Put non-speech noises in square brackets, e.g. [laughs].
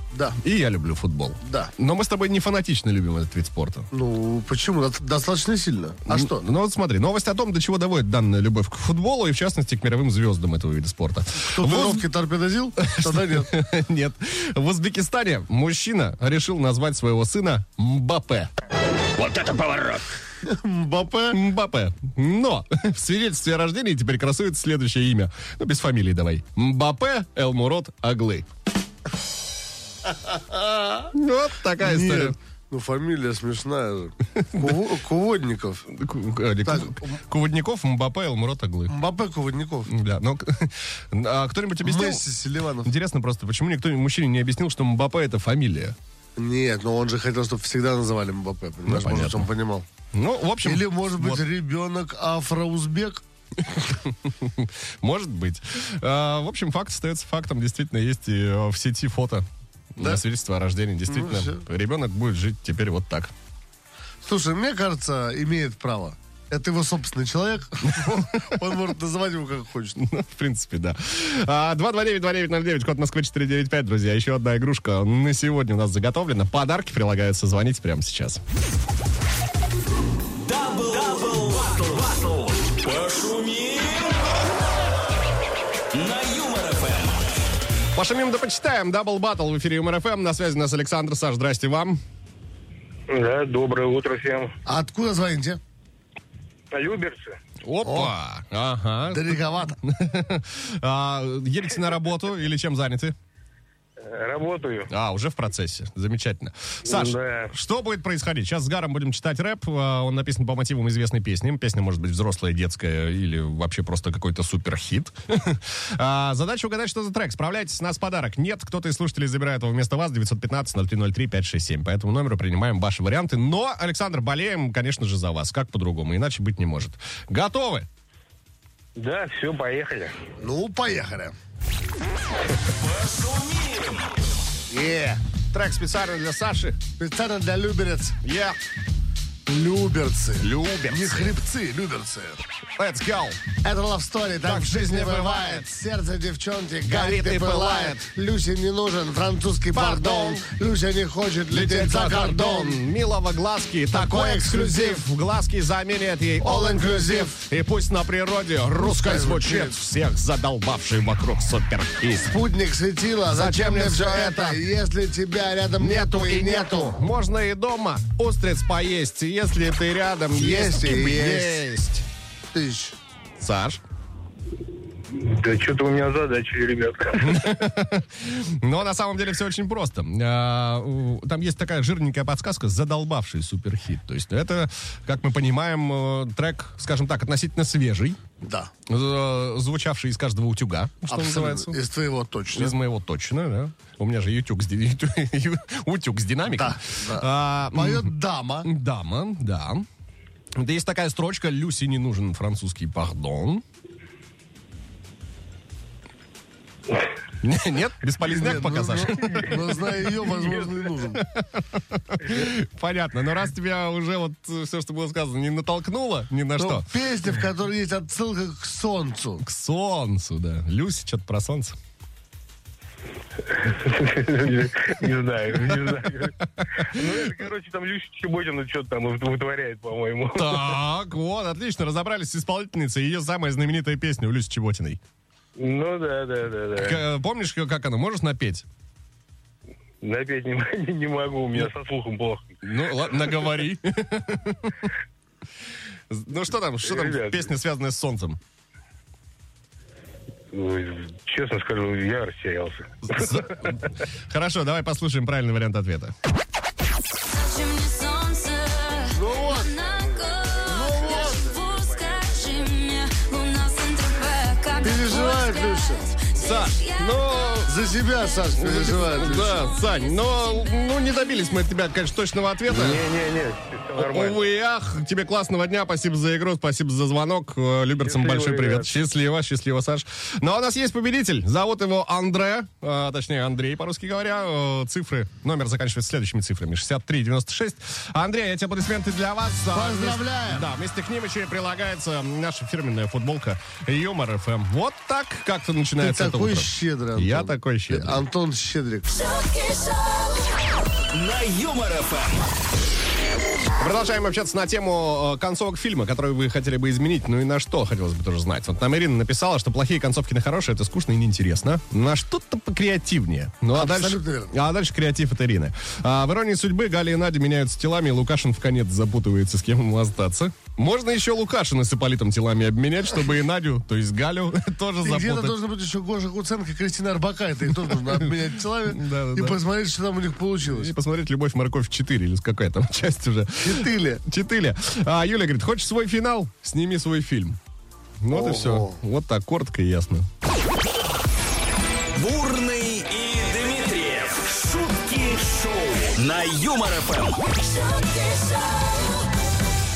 Да. И я люблю футбол. Да. Но мы с тобой не фанатично любим этот вид спорта. Ну, почему? До- Достаточно сильно. А что? Ну вот смотри, новость о том, до чего доводит данная любовь к футболу и в частности к мировым звездам этого вида спорта. Воз- Татуировки [laughs] торпедозил? Тогда нет. Нет. В Узбекистане мужчина решил назвать своего сына Мбаппе. Мбаппе. Мбаппе. Но в свидетельстве о рождении теперь красует следующее имя. Ну, без фамилии давай. Мбаппе Элмурод [laughs] Аглы. Вот такая история. Нет. Ну, фамилия смешная же. Куво- Куводников. Ку- ку- э, Так. ку- Куводников, Мбаппе, Элмурод Аглы. Мбаппе Куводников. Да, но [laughs] а кто-нибудь объяснил? Месси Селиванов. Интересно просто, почему никто мужчине не объяснил, что Мбаппе это фамилия? Нет, но он же хотел, чтобы всегда называли Мбаппе. Понимаешь, Ну, может, он понятно. понимал. Ну, в общем... Или, может быть, вот, ребенок афроузбек? [laughs] может быть. А, в общем, факт остается фактом. Действительно, есть и э, в сети фото Да? свидетельство о рождении. Действительно, Ну, ребенок будет жить теперь вот так. [laughs] Слушай, мне кажется, имеет право. Это его собственный человек. [laughs] Он может называть его как хочет. Ну, в принципе, да. А, 229-2909, код Москвы 495, друзья. Еще одна игрушка на сегодня у нас заготовлена. Подарки прилагаются. Звоните прямо сейчас. Дабл, дабл, батл, батл. Пошумим. На Юмор ФМ. Пошумим да почитаем. Дабл Баттл в эфире МРФМ. На связи у нас Александр. Саш, здрасте вам. Да, доброе утро всем. А откуда звоните? Люберцы. Опа! Ага. [laughs] Далековато. А, едете на работу или чем заняты? Работаю. А, уже в процессе. Замечательно. Саш, Да. что будет происходить? Сейчас с Гаром будем читать рэп. А, Он написан по мотивам известной песни. Песня может быть взрослая, детская или вообще просто какой-то суперхит. [laughs] А, Задача угадать, что за трек. Справляйтесь, с нас подарок. Нет, кто-то из слушателей забирает его вместо вас. 915-0303-567. По этому номеру принимаем ваши варианты. Но, Александр, болеем, конечно же, за вас. Как по-другому? Иначе быть не может. Готовы? Да, все, поехали. Ну, поехали. Э, Е, Трек специально для Саши. специально для люберец. Я Люберцы. любим. Не хребцы, люберцы. Let's go. Это love story, так, в жизни бывает. Сердце девчонки горит и пылает. Люсе не нужен французский пардон. Люся не хочет лететь за кордон. Милого глазки, такой эксклюзив. Глазки заменят ей all inclusive. И пусть на природе русской звучит всех задолбавший вокруг суперхит. Путник светила, зачем мне все это, если тебя рядом нету и нету? Можно и дома устриц поесть, если ты рядом Есть есть, и и есть. есть. Тысяч. Саш, Да что-то у меня задачи, ребят. [laughs] но на самом деле все очень просто. А, у- Там есть такая жирненькая подсказка «Задолбавший суперхит». То есть это, как мы понимаем, э, трек, скажем так, относительно свежий. Да. З- звучавший из каждого утюга, что Абсолютно. называется. Из твоего точно. Из моего точно, да. У меня же утюг с, ди- ю- утюг с динамиком. Да, да. А, м, Поет дама. Дама, да. Да есть такая строчка «Люси не нужен французский пардон». [laughs] Не- Нет? Бесполезняк Нет, пока, ну, Саша? ну, Но, зная ее, возможно, и нужен. [laughs] Понятно. Но раз тебя уже вот все, что было сказано, не натолкнуло ни на Но что. Ну, Песня, в которой есть отсылка к солнцу. К солнцу, да. Люси что-то про солнце. [laughs] Не знаю, не знаю. Ну, это, короче, там Люся Чеботина что-то там вытворяет, по-моему. Так, вот, отлично, разобрались с исполнительницей. Ее самая знаменитая песня у Люси Чеботиной. Ну, да, да, да, да. К- э, Помнишь, её, как она? Можешь напеть? Напеть [laughs] не, не могу, у меня со слухом плохо. Ну, ладно, наговори. Ну, что там, что там, Ребят. песня, связанная с солнцем? Ой, Честно скажу, я растерялся. Хорошо, давай послушаем правильный вариант ответа. Скажи мне солнце, Ну а луна город, Скажи мне, луна Сан-Тропе, как Переживает твой взгляд. Саш, Здесь я ну... За себя, Саш, переживает. Да, Сань, но ну, не добились мы от тебя, конечно, точного ответа. Не-не-не, все нормально. Увы и ах, тебе классного дня, спасибо за игру, спасибо за звонок. Э, Люберцам Счастливо, большой привет. ребят. Счастливо, счастливо, Саш. Ну а у нас есть победитель, зовут его Андре, э, точнее Андрей, по-русски говоря. Э, Цифры, номер заканчивается следующими цифрами, 6396. Андрей, эти аплодисменты для вас. А Поздравляем! вместе- Да, вместе к ним еще и прилагается наша фирменная футболка Юмор ФМ. Вот так как-то Ты начинается это такой утро. щедрый, Антон. Я такой щедрый. Антон Щедрик. Шутки шоу, На Юмор ФМ. Продолжаем общаться на тему э, концовок фильма, которые вы хотели бы изменить. Ну и на что, хотелось бы тоже знать. Вот нам Ирина написала, что плохие концовки на хорошие — это скучно и неинтересно. На что-то покреативнее. Ну, а дальше, Абсолютно верно. а дальше креатив от Ирины. А, в «Иронии судьбы» Галя и Надя меняются телами, и Лукашин в конец запутывается, с кем ему остаться. Можно еще Лукашина с Ипполитом телами обменять, чтобы и Надю, то есть Галю, [laughs] тоже И где-то запутать. должна быть еще Гоша Куценко, Кристина Арбакайте. И тоже [laughs] нужно обменять Да, телами да, и да. посмотреть, что там у них получилось. И посмотреть «Любовь, морковь 4» или какая там часть уже. И ты ли? Четыре. А Юля говорит, хочешь свой финал? Сними свой фильм. Ну Вот и Ого. все. Вот так, коротко и ясно. Бурный и Дмитриев. Шутки шоу. На Юмор ФМ. шутки шоу,